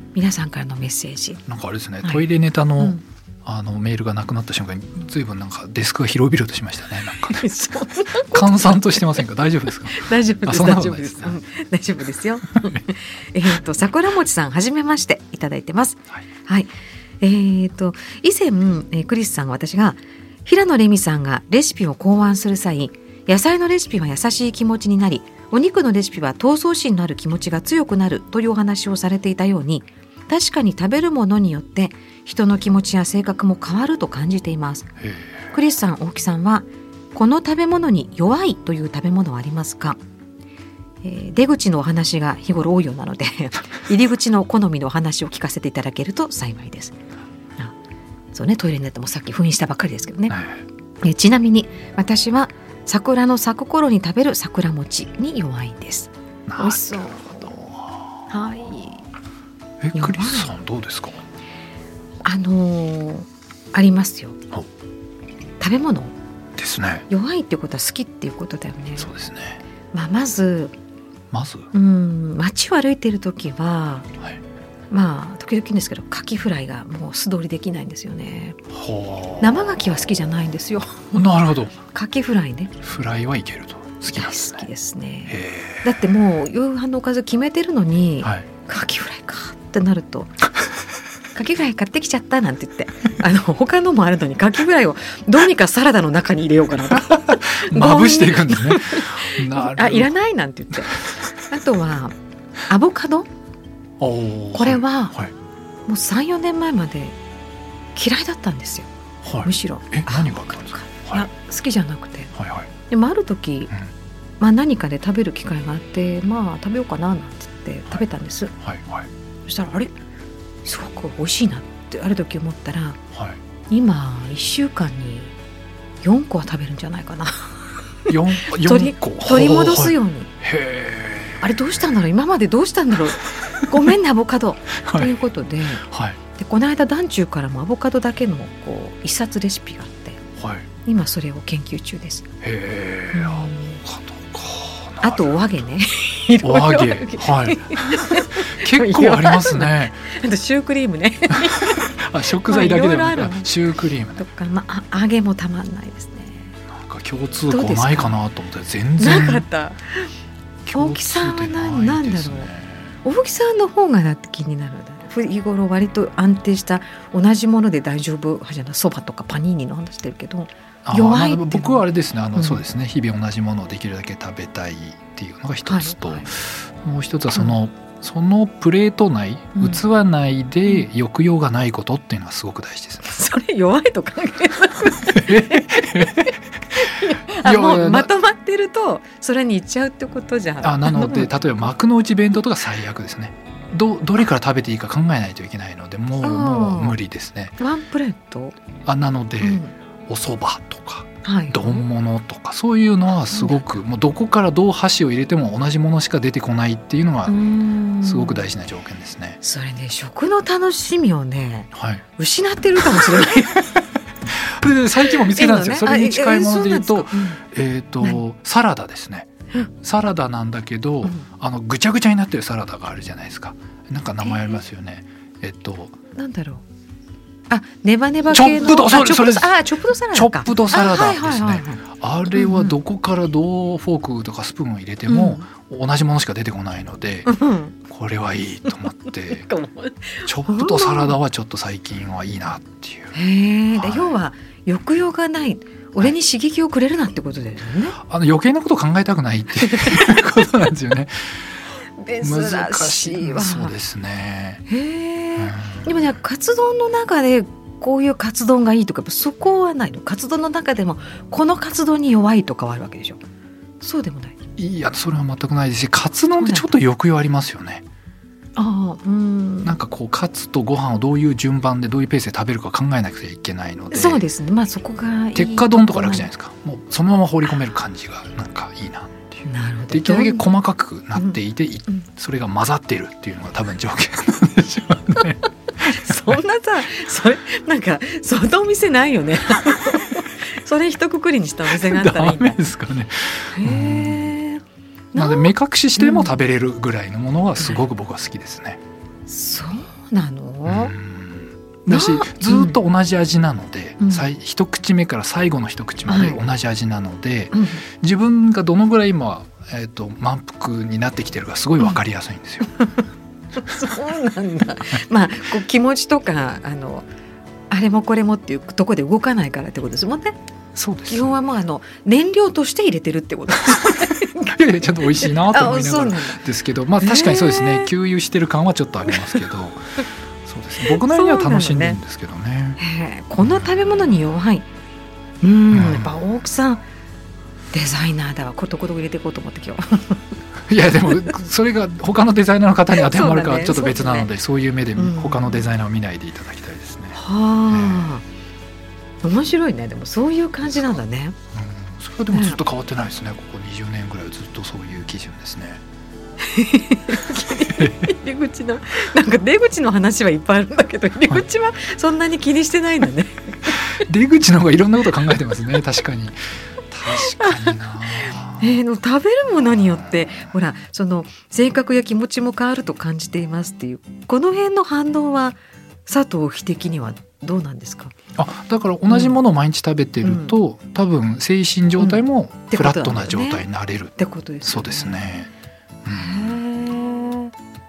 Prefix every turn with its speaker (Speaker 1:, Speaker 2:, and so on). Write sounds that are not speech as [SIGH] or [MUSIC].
Speaker 1: 皆さんからのメッセージ、
Speaker 2: なんかあれですね
Speaker 1: はい
Speaker 2: トイレネタの、
Speaker 1: うん [LAUGHS]
Speaker 2: あのメールがなくなった瞬間に随分なんかデスクが広々としましたねなんか
Speaker 1: そう
Speaker 2: 閑散としてません [LAUGHS] か大丈夫ですか
Speaker 1: 大丈夫で
Speaker 2: あ
Speaker 1: す
Speaker 2: そんな
Speaker 1: 大
Speaker 2: こ
Speaker 1: 丈
Speaker 2: とな
Speaker 1: 夫
Speaker 2: いで
Speaker 1: で
Speaker 2: す
Speaker 1: す、うん大丈夫ですよ [LAUGHS] えっと桜餅さんはじめましていただいてます
Speaker 2: はい
Speaker 1: はい。えーと以前、えークリスさんが私が平野レミさんがレシピを考案する際野菜のレシピは優しい気持ちになりお肉のレシピは闘争心のある気持ちが強くなるというお話をされていたように確かに食べるものによって人の気持ちや性格も変わると感じています
Speaker 2: え
Speaker 1: クリスさん大木さんはこの食べ物に弱いという食べ物はありますか、えー出口のお話が日頃多いような
Speaker 2: [LAUGHS]
Speaker 1: ので入り口の好みのお話を聞かせていただけると幸いですあそうねトイレになってもさっき封印したばっかりですけどね
Speaker 2: ー、
Speaker 1: えーちなみに私は桜の咲く頃に食べる桜餅に弱いです美味しそうはい
Speaker 2: えクリスさんどうですか
Speaker 1: あのーありますよ
Speaker 2: お
Speaker 1: 食べ物
Speaker 2: ですね
Speaker 1: 弱いってことは好きっていうことだよね、
Speaker 2: そうですね
Speaker 1: まあ、まず
Speaker 2: まず
Speaker 1: うん街を歩いてる時は
Speaker 2: はい
Speaker 1: まあ時々ですけどカキフライがもう素通りできないんですよね
Speaker 2: ほー
Speaker 1: 生牡蠣は好きじゃないんですよ [LAUGHS]
Speaker 2: なるほど
Speaker 1: カキフライね
Speaker 2: フライはいけると好き
Speaker 1: 大
Speaker 2: なんです
Speaker 1: 好き
Speaker 2: ね
Speaker 1: ですね
Speaker 2: へ
Speaker 1: だってもう夕飯のおかず決めてるのに
Speaker 2: えはい
Speaker 1: カキフライかってなると [LAUGHS] カキフライ買ってきちゃったなんて言ってあの他のもあるのにカキフライをどうにかサラダの中に入れようかなと
Speaker 2: まぶしていくんですねなるほど
Speaker 1: あいらないなんて言ってあとはアボカド
Speaker 2: おー
Speaker 1: これは
Speaker 2: はい
Speaker 1: もう34年前まで嫌いだったんですよ
Speaker 2: はい
Speaker 1: むしろ
Speaker 2: え
Speaker 1: あ
Speaker 2: 何があったんですか
Speaker 1: い
Speaker 2: はい
Speaker 1: や好きじゃなくて
Speaker 2: はいはい
Speaker 1: でもある時、
Speaker 2: うん
Speaker 1: まあ、何かで食べる機会があってまあ食べようかななんつって食べたんです、
Speaker 2: はいはい
Speaker 1: そしたらあれすごく美味しいなってある時思ったら
Speaker 2: はい
Speaker 1: 今1週間に4個は食べるんじゃないかな
Speaker 2: 四
Speaker 1: 取り
Speaker 2: 四個
Speaker 1: 取り戻すように、
Speaker 2: はいへ
Speaker 1: あれどうしたんだろう今までどうしたんだろう
Speaker 2: [LAUGHS]
Speaker 1: ごめんねアボカド、
Speaker 2: えは
Speaker 1: とい
Speaker 2: いう
Speaker 1: ことで
Speaker 2: はい
Speaker 1: でこの間団中からもアボカドだけのこう一冊レシピがあって
Speaker 2: はいへ
Speaker 1: 今それを研究中です
Speaker 2: え
Speaker 1: うん
Speaker 2: アボカドか
Speaker 1: あとお
Speaker 2: なる
Speaker 1: 揚げねいろ
Speaker 2: お
Speaker 1: いろ
Speaker 2: 揚
Speaker 1: [LAUGHS]
Speaker 2: げ
Speaker 1: 揚げ
Speaker 2: はい結構ありますね
Speaker 1: あとシュークリームね
Speaker 2: あ食材だけでも
Speaker 1: まあ
Speaker 2: ないい
Speaker 1: ろいろあるね
Speaker 2: シュークリームね
Speaker 1: とか、まあ、あ揚げもたまんないですね
Speaker 2: なんか共通項ないかなと思って全然
Speaker 1: なかった
Speaker 2: 共通点ないですね
Speaker 1: 大木さんは何なんだ大木さんの方がだって気になるんだふ日頃割と安定した同じもので大丈夫派じゃないそばとかパニーニの話してるけど
Speaker 2: あー
Speaker 1: 弱いっていうの
Speaker 2: まあ僕はあれですねあの、
Speaker 1: うん
Speaker 2: そうですね日々同じものをできるだけ食べたいっていうのが一つと、
Speaker 1: はいはい
Speaker 2: もう一つはその、そのプレート内
Speaker 1: うん
Speaker 2: 器内で抑揚がないことっていうのはすごく大事ですね。
Speaker 1: それ弱いと関係なく
Speaker 2: [LAUGHS]
Speaker 1: あ
Speaker 2: いや
Speaker 1: も
Speaker 2: いや
Speaker 1: う
Speaker 2: な
Speaker 1: まとまってるとそれに行っちゃうってことじゃん
Speaker 2: あなので
Speaker 1: うん
Speaker 2: 例えば幕の内弁当とか最悪ですねどどれから食べていいか考えないといけないのでもう
Speaker 1: あー
Speaker 2: もう無理ですね。
Speaker 1: ワンプレート、
Speaker 2: あなので、
Speaker 1: うん
Speaker 2: お蕎麦とか
Speaker 1: はい
Speaker 2: 丼物とかそういうのはすごくもうどこからどう箸を入れても同じものしか出てこないっていうのが
Speaker 1: うん
Speaker 2: すごく大事な条件ですね。
Speaker 1: それね食の楽しみをね
Speaker 2: はい、
Speaker 1: 失ってるかもしれない
Speaker 2: で最近も見つけたんですよ、
Speaker 1: 今
Speaker 2: [LAUGHS] そ
Speaker 1: ねあ
Speaker 2: れに近いもので言うと
Speaker 1: ええそうなんで
Speaker 2: えっ、とサラダですねサラダなんだけど、
Speaker 1: うん
Speaker 2: あのぐちゃぐちゃになってるサラダがあるじゃないですかなんか名前ありますよね、えっと
Speaker 1: すかうんなんだろうあネバネバ系の
Speaker 2: チョップド
Speaker 1: あ
Speaker 2: それ
Speaker 1: チョッ
Speaker 2: それ
Speaker 1: プ
Speaker 2: です
Speaker 1: あチョップドサラダか
Speaker 2: チョップドサラダですね
Speaker 1: あはいはいはいはい
Speaker 2: あれはどこからどうフォークとかスプーンを入れても同じものしか出てこないので、
Speaker 1: うん
Speaker 2: これはいいと思って [LAUGHS]
Speaker 1: かも
Speaker 2: チョップとサラダはちょっと最近はいいなっていう
Speaker 1: へえ、で
Speaker 2: はい
Speaker 1: 要は抑揚がない俺に刺激をくれるなってことだよね。
Speaker 2: あの余計なこと考えたくないっていうことなんです [LAUGHS] よね難
Speaker 1: 珍
Speaker 2: し
Speaker 1: しい
Speaker 2: い
Speaker 1: わ。
Speaker 2: そうですね、う
Speaker 1: へえ、
Speaker 2: ん
Speaker 1: でもねカツ丼の中でこういうカツ丼がいいとかやっぱそこはないのカツ丼の中でもこのカツ丼に弱いとかはあるわけでしょそうでもない
Speaker 2: いやそれは全くないですしカツ丼ってちょっと抑揚ありますよね
Speaker 1: ああな。うん。
Speaker 2: なんかこうカツとご飯をどういう順番でどういうペースで食べるか考えなくちゃいけないので
Speaker 1: そうですね。まあそこがいい
Speaker 2: 鉄火丼とか楽じゃないですかもうそのまま放り込める感じがなんかいいな
Speaker 1: なるほど。
Speaker 2: できるだけ細かくなっていて、い
Speaker 1: うん
Speaker 2: それが混ざってるっていうのが多分条件なんでしょうね
Speaker 1: そんなさ、それなんかそのお店ないよね。 [LAUGHS] それ一括りにしたお店があったら
Speaker 2: ダ
Speaker 1: いいんだ
Speaker 2: メ。ですかね
Speaker 1: へえ。
Speaker 2: なので
Speaker 1: ん
Speaker 2: 目隠ししても食べれるぐらいのものはすごく僕は好きですね、
Speaker 1: そうなの？
Speaker 2: うんだし
Speaker 1: な
Speaker 2: ずーっと同じ味なので、
Speaker 1: うん
Speaker 2: さい一口目から最後の一口まで同じ味なので、
Speaker 1: うん。
Speaker 2: 自分がどのぐらい今、えー、と満腹になってきてるかすごい分かりやすいんですよ。
Speaker 1: [LAUGHS] そうなんだ。まあこう気持ちとかあの。あれもこれもっていうとこで動かないからってことですもんね。
Speaker 2: そうです
Speaker 1: 基
Speaker 2: [LAUGHS]
Speaker 1: 本はもうあの燃料として入れてるってこと。
Speaker 2: いやいやちょっと美味しいなと思
Speaker 1: あ、
Speaker 2: いな
Speaker 1: そう
Speaker 2: が
Speaker 1: なん
Speaker 2: ら
Speaker 1: だ。
Speaker 2: ですけど、まあ、確かにそうですね、
Speaker 1: へー
Speaker 2: 給油してる感はちょっとあり [LAUGHS] ますけどそうです、ね、僕なりには楽しんでるんですけどね。
Speaker 1: へえこんな食べ物に弱い。うん、
Speaker 2: うん
Speaker 1: やっぱ大木さん。デザイナーだわ、これとこと入れていこうと思って今日。
Speaker 2: いやでもそれが他のデザイナーの方に当てはまるか
Speaker 1: そうだ
Speaker 2: は
Speaker 1: ね
Speaker 2: ちょっと別なのでそう,、いう目で
Speaker 1: うん
Speaker 2: 他のデザイナーを見ないでいただきたいですね。
Speaker 1: はあ。面白いね、でもそういう感じなんだね。
Speaker 2: うんそれはでもずっと変わってないですねここ20年ぐらいはずっとそういう基準ですね。
Speaker 1: 入り口の、なんか出口の話はいっぱいあるんだけど、入り口はそんなに気にしてないんだね。
Speaker 2: 出口の方がいろんなこと考えてますね確かに確かにな
Speaker 1: えー、の食べるものによってほらその性格や気持ちも変わると感じていますっていうこの辺の反応は佐藤妃的にはどうなんですか
Speaker 2: あだから同じものを毎日食べてると、多分精神状態も
Speaker 1: ん
Speaker 2: フラットな状態になれる、
Speaker 1: ってことです
Speaker 2: そ
Speaker 1: よ
Speaker 2: うですね、
Speaker 1: へ
Speaker 2: うん
Speaker 1: ー